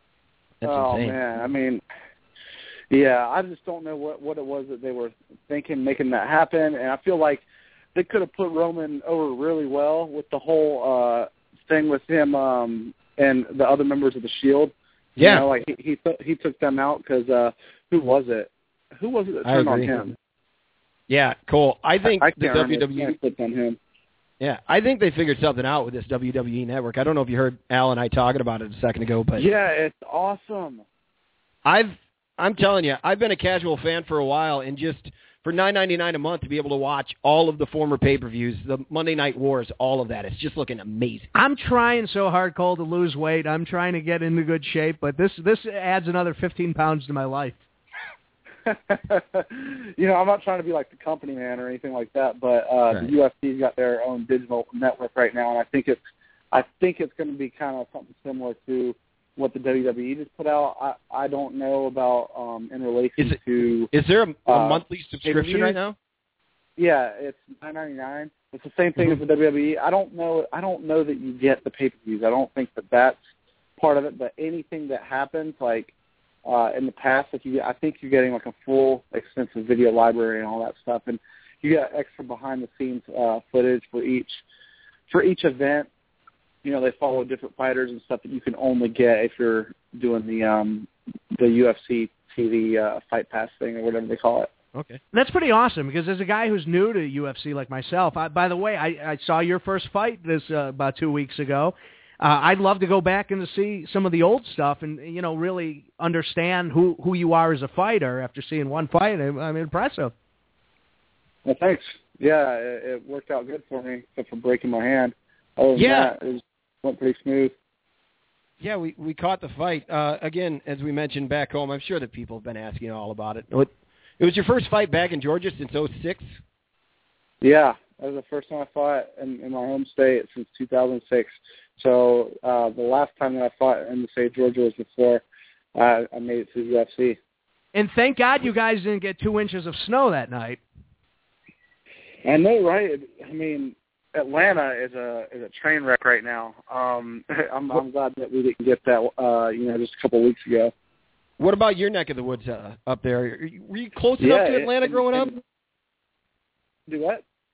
that's oh insane. man, I mean, yeah, I just don't know what what it was that they were thinking making that happen, and I feel like they could have put Roman over really well with the whole uh thing with him um and the other members of the Shield. Yeah. you know, like he he, took he took them out because uh, who was it? Who was it that I turned on agree. him? Yeah, Cole. I think I the E can't remember. WWE I clicked on him. Yeah, I think they figured something out with this WWE network. I don't know if you heard Al and I talking about it a second ago, but yeah, it's awesome. I've I'm telling you, I've been a casual fan for a while, and just for nine ninety nine a month to be able to watch all of the former pay per views, the Monday Night Wars, all of that, it's just looking amazing. I'm trying so hard, Cole, to lose weight. I'm trying to get into good shape, but this this adds another 15 pounds to my life. you know, I'm not trying to be like the company man or anything like that, but uh Right. the UFC's got their own digital network right now and I think it's I think it's gonna be kind of something similar to what the WWE just put out. I I don't know about um in relation Is it- to Is there a, a Uh, monthly subscription you- right now? yeah, it's nine ninety nine. It's the same thing Mhm. as the WWE. I don't know. I don't know that you get the pay per views. I don't think that that's part of it. But anything that happens, like uh, in the past, like you, I think you're getting like a full extensive video library and all that stuff, and you get extra behind the scenes uh, footage for each for each event. You know, they follow different fighters and stuff that you can only get if you're doing the um, the UFC TV uh, Fight Pass thing or whatever they call it. Okay. That's pretty awesome because as a guy who's new to UFC like myself, I, by the way, I, I saw your first fight this uh, about two weeks ago. Uh, I'd love to go back and to see some of the old stuff and you know really understand who who you are as a fighter after seeing one fight. I'm, I'm impressive. Well, thanks. Yeah, it, it worked out good for me, except for breaking my hand. Other than Yeah. that, it was, went pretty smooth. Yeah, we we caught the fight uh, again, as we mentioned back home. I'm sure that people have been asking all about it. What, it was your first fight back in Georgia since '06. Yeah, that was the first time I fought in, in my home state since 2006. So uh, the last time that I fought in the state of Georgia was before uh, I made it to the UFC. And thank God you guys didn't get two inches of snow that night. I know, right? I mean, Atlanta is a is a train wreck right now. Um, I'm, I'm glad that we didn't get that. Uh, you know, just a couple of weeks ago. What about your neck of the woods uh, up there? Are you- Were you close Yeah, enough to it- Atlanta growing up? and- Do what?